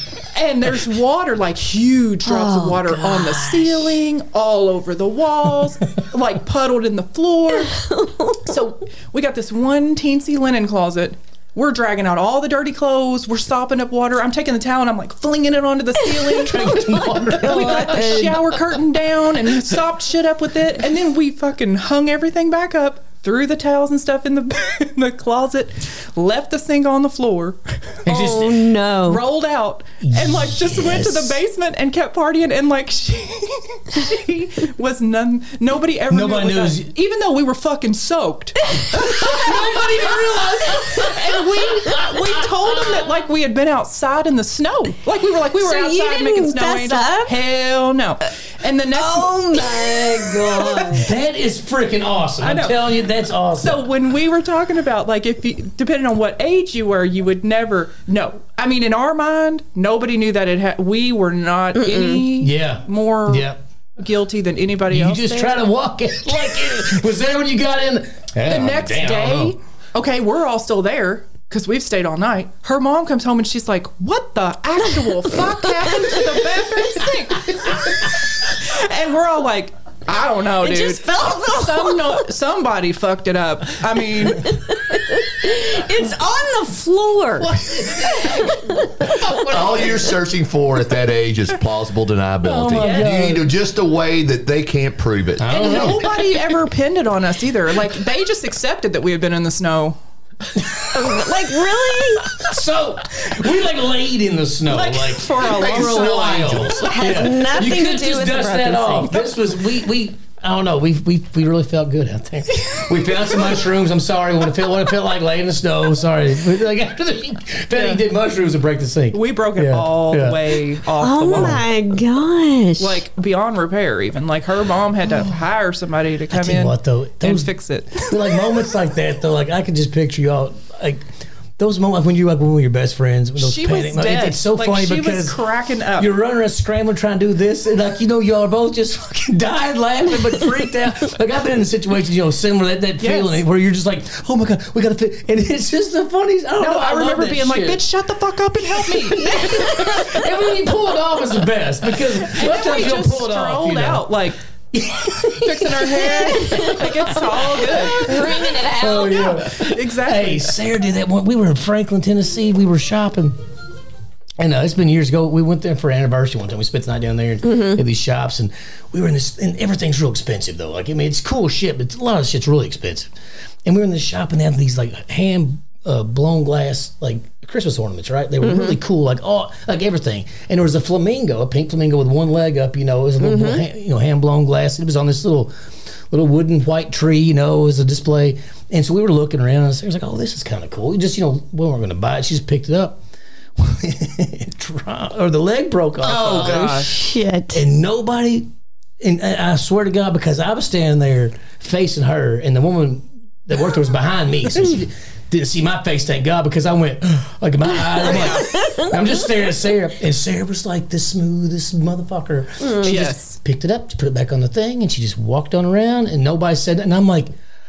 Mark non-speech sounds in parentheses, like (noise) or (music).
and there's water, like huge drops of Oh, water on the ceiling, all over (laughs) the walls, like puddled in the floor. so we got this one teensy linen closet. We're dragging out all the dirty clothes. We're sopping up water. I'm taking the towel and I'm like flinging it onto (laughs) the ceiling. (laughs) we let the shower curtain down and sopped shit up with it. And then we fucking hung everything back up, threw the towels and stuff in the, (laughs) in the closet, left the sink on the floor Oh no. (laughs) rolled out and like just went to the Yes. basement and kept partying and like (laughs) she, she was none nobody ever Nobody knew, it was knew it us, even though we were fucking soaked (laughs) nobody realized and we uh, we told them that like we had been outside in the snow like we were like we were So you outside making didn't snow fess angels. up? hell no and the next Oh my god. That is freaking awesome. I'm know. telling you, that's awesome. So when we were talking about like if you depending on what age you were, you would never know. I mean, in our mind, nobody knew that it had. We were not any Yeah. more Yeah. guilty than anybody you else. just there. try to walk it (laughs) like it was there when you got in. Oh, the next day. Uh-huh. Okay, we're all still there. Because we've stayed all night. Her mom comes home and she's like, What the actual fuck happened to the bathroom sink? (laughs) and we're all like, I don't know, It dude. just fell off the Some no- somebody fucked it up. I mean, It's on the floor. (laughs) All you're searching for at that age is plausible deniability. Oh, my Oh. you need to, just a way that they can't prove it. I don't know. Nobody ever pinned it on us either. Like they just accepted that we had been in the snow. Like really? So we like laid in the snow, like, for for a a long while. Has nothing You to could do just with the dust broken that off. sink. This was we we. I don't know. We, we we really felt good out there. We found some mushrooms. I'm sorry. When it felt when it felt like laying in the snow. Sorry. (laughs) We- Like after the Fanny did mushrooms to break the sink. We broke it Yeah, all yeah. the way off the Oh wall. my gosh. Like beyond repair, even like her mom had to hire somebody to come tell you in what, though, and those- fix it. But, (laughs) like moments like that though, like I could just picture y'all like those moments when you like when we were your best friends. When those She was panic, moments. dead. it's so Like, funny she was because cracking up. You're running around scrambling trying to do this, and like you know y'all are both just (laughs) fucking died laughing, but freaked out. Like I've been in situations you know similar that that Yes. feeling where you're just like, oh my god, we gotta fit, and it's just the funniest. I don't know. No, I, love remember that being like, shit. "Bitch, shut the fuck up and help me." And when you pull it off is the best because (laughs) And then sometimes we you'll just pull strolled it off. You know? out like fixing her hair. like it's all good. bringing it out. Oh yeah. (laughs) Exactly. Hey, Sarah did that one. We were in Franklin, Tennessee. We were shopping. And uh, it's been years ago. We went there for an anniversary one time. We spent the night down there and at these shops, and we were in this. And everything's real expensive though. Like I mean, it's cool shit, but it's, a lot of shit's really expensive. And we were in this shop, and they had these like hand uh, blown glass like Christmas ornaments, right? They were really cool, like all like everything. And there was a flamingo, a pink flamingo with one leg up. You know, it was a little hand, you know hand blown glass. It was on this little little wooden white tree, you know, as a display. And so we were looking around, and I was like, "Oh, this is kind of cool." We just you know, we weren't going to buy it. She just picked it up. (laughs) It dropped- or the leg broke off. Oh, gosh. Shit. And nobody, and I I swear to God, because I was standing there facing her, and the woman that worked there was behind me, so (laughs) she didn't see my face. Thank God, because I went (gasps) like my eyes. (laughs) I'm, like, I'm just staring at Sarah, and Sarah was like the smoothest motherfucker. Mm. She yes. just picked it up, she put it back on the thing, and she just walked on around, and nobody said. And I'm like,